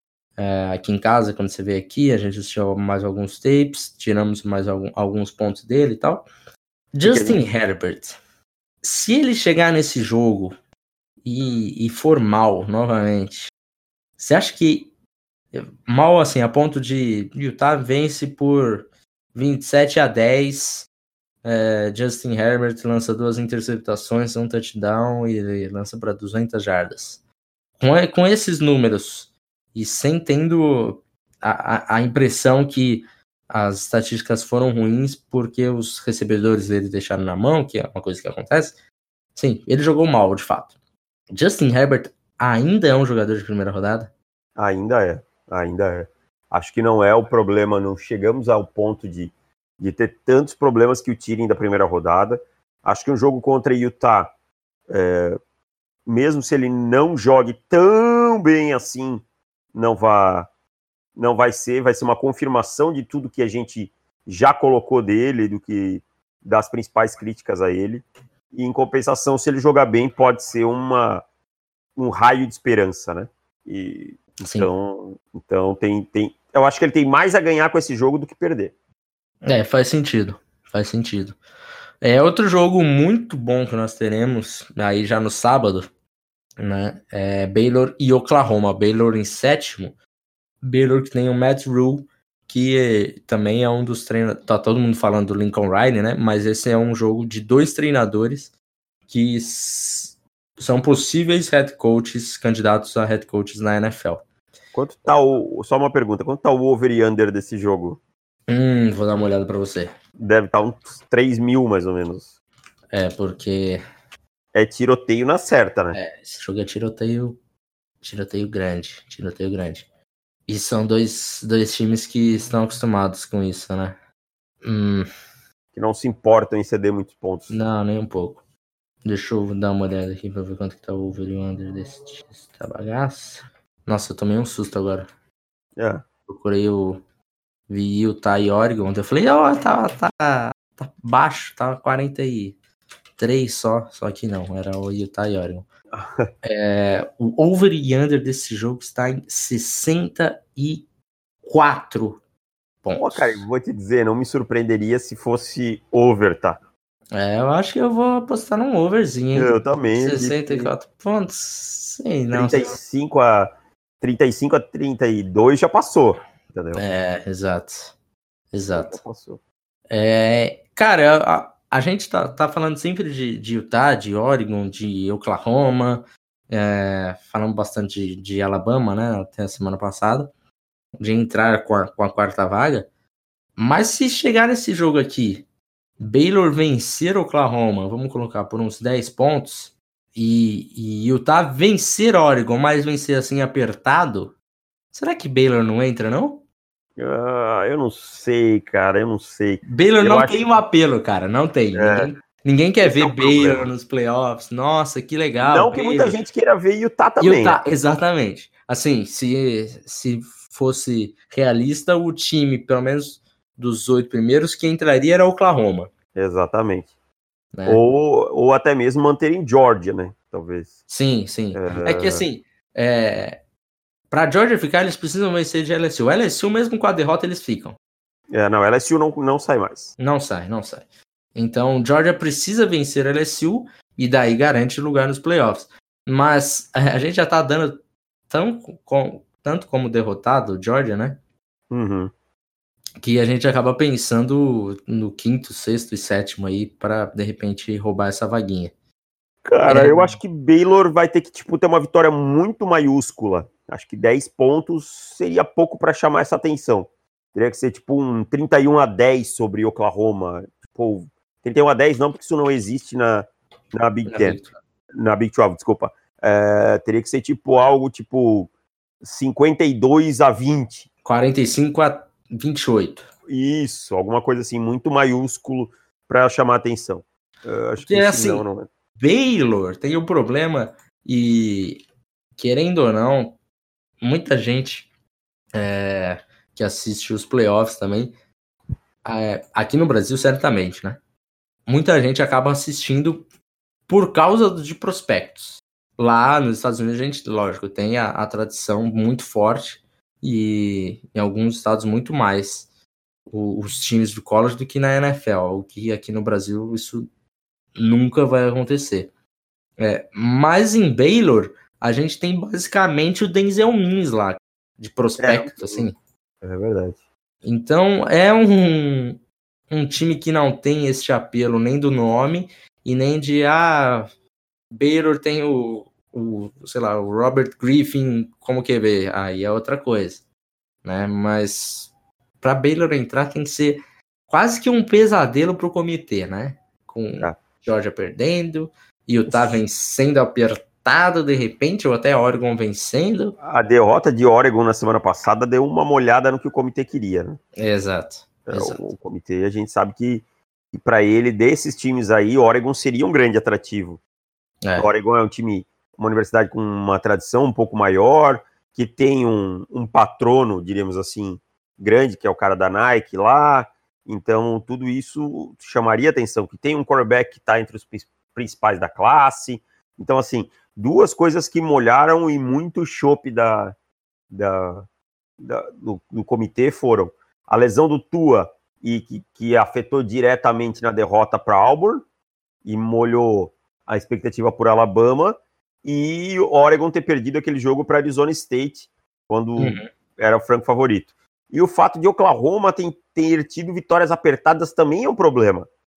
é, aqui em casa, quando você veio aqui. A gente assistiu mais alguns tapes, tiramos mais algum- alguns pontos dele e tal. Justin Herbert, se ele chegar nesse jogo e, e for mal novamente, você acha que mal assim, a ponto de Utah vence por 27 a 10. É, Justin Herbert lança duas interceptações, um touchdown e lança para 200 jardas. Com, com esses números e sem tendo a, a, a impressão que as estatísticas foram ruins porque os recebedores dele deixaram na mão, que é uma coisa que acontece. Sim, ele jogou mal, de fato. Justin Herbert ainda é um jogador de primeira rodada? Ainda é, ainda é. Acho que não é o problema, não chegamos ao ponto de, de ter tantos problemas que o tirem da primeira rodada. Acho que um jogo contra Utah, é, mesmo se ele não jogue tão bem assim, não vai, não vai ser, vai ser uma confirmação de tudo que a gente já colocou dele, do que das principais críticas a ele. E em compensação, se ele jogar bem, pode ser uma um raio de esperança, né? E Sim. então, então tem, tem, eu acho que ele tem mais a ganhar com esse jogo do que perder. É, faz sentido. Faz sentido. É outro jogo muito bom que nós teremos aí já no sábado, né? É Baylor e Oklahoma. Baylor em sétimo. Baylor que tem o Matt Rule, que também é um dos treinadores. Tá todo mundo falando do Lincoln Riley, né? Mas esse é um jogo de dois treinadores que são possíveis head coaches, candidatos a head coaches na NFL. Quanto tá o. Só uma pergunta, quanto tá o over e under desse jogo? Hum, vou dar uma olhada pra você. Deve estar uns 3 mil, mais ou menos. É, porque É tiroteio na certa, né? É, esse jogo é tiroteio, tiroteio grande, tiroteio grande. E são dois, dois times que estão acostumados com isso, né? Hum, Que não se importam em ceder muitos pontos. não, nem um pouco. Deixa eu dar uma olhada aqui pra ver quanto que tá o over under desse, dessa bagaça. Nossa, eu tomei um susto agora. É. Procurei o vi Utah e Oregon. Eu falei, ó, tá, tá, tá baixo, tá 40 e três só, só que não, era o Utah e Oregon. é, o over e under desse jogo está em 64 pontos. Pô, cara, vou te dizer, não me surpreenderia se fosse over, tá? É, eu acho que eu vou apostar num overzinho. Eu também. 64 de... pontos. Sim, não. 35 a 35 a 32 já passou, entendeu? É, exato. Exato. É, cara, a, a gente tá, tá falando sempre de, de Utah, de Oregon, de Oklahoma, é, falamos bastante de, de, Alabama, né, até a semana passada, de entrar com a, com a quarta vaga. Mas se chegar nesse jogo aqui Baylor vencer Oklahoma, vamos colocar por uns 10 pontos, e, e Utah vencer Oregon, mas vencer assim apertado, será que Baylor não entra, não? Uh, eu não sei, cara, eu não sei. Baylor eu não acho... tem um apelo, cara, não tem. É. Ninguém, ninguém, quer Esse ver é Baylor problema. nos playoffs. Nossa, que legal. Não Baylor. que muita gente queira ver Utah também. Utah, exatamente. Assim, se, se fosse realista, o time, pelo menos dos oito primeiros, que entraria era Oklahoma. Exatamente. Né? Ou, ou até mesmo manter em Georgia, né? Talvez. Sim, sim. É, é que assim, é... para Georgia ficar, eles precisam vencer de LSU. LSU, mesmo com a derrota, eles ficam. É, não, LSU não, não sai mais. Não sai, não sai. Então, Georgia precisa vencer LSU e daí garante lugar nos playoffs. Mas a gente já tá dando tão, com, tanto como derrotado Georgia, né? Uhum que a gente acaba pensando no quinto, sexto e sétimo aí para de repente roubar essa vaguinha. Cara, é... eu acho que Baylor vai ter que tipo ter uma vitória muito maiúscula. Acho que 10 pontos seria pouco para chamar essa atenção. Teria que ser tipo um 31 a 10 sobre Oklahoma. Tipo, 31 a 10 não, porque isso não existe na, na Big na Ten. Big na Big 12, desculpa. É, teria que ser tipo algo tipo 52 a 20. 45 a 28. Isso, alguma coisa assim, muito maiúsculo para chamar atenção. Uh, acho que é assim, não, não é. Baylor tem um problema e, querendo ou não, muita gente é, que assiste os playoffs também, é, aqui no Brasil, certamente, né? Muita gente acaba assistindo por causa de prospectos. Lá nos Estados Unidos, a gente, lógico, tem a, a tradição muito forte e em alguns estados muito mais os times de college do que na NFL, o que aqui no Brasil isso nunca vai acontecer. É, mas em Baylor, a gente tem basicamente o Denzel Mims lá, de prospecto, é, assim. É verdade. Então é um, um time que não tem este apelo nem do nome e nem de, ah, Baylor tem o, o, sei lá, o Robert Griffin como QB, aí é outra coisa, né? Mas para Baylor entrar tem que ser quase que um pesadelo para o comitê, né? Com ah. Georgia perdendo, Utah vencendo apertado de repente, ou até Oregon vencendo. A derrota de Oregon na semana passada deu uma molhada no que o comitê queria, né? Exato. É, exato. O, o comitê, a gente sabe que, que para ele, desses times aí, Oregon seria um grande atrativo. É. Oregon é um time uma universidade com uma tradição um pouco maior, que tem um, um patrono, diríamos assim, grande, que é o cara da Nike lá. Então, tudo isso chamaria atenção, que tem um quarterback que está entre os principais da classe. Então, assim, duas coisas que molharam e muito chope da, da, da do, do, comitê foram a lesão do Tua, e que, que afetou diretamente na derrota para Auburn, e molhou a expectativa por Alabama, e Oregon ter perdido aquele jogo para Arizona State, quando uhum. era o franco favorito. E o fato de Oklahoma ter, ter tido vitórias apertadas também é um problema.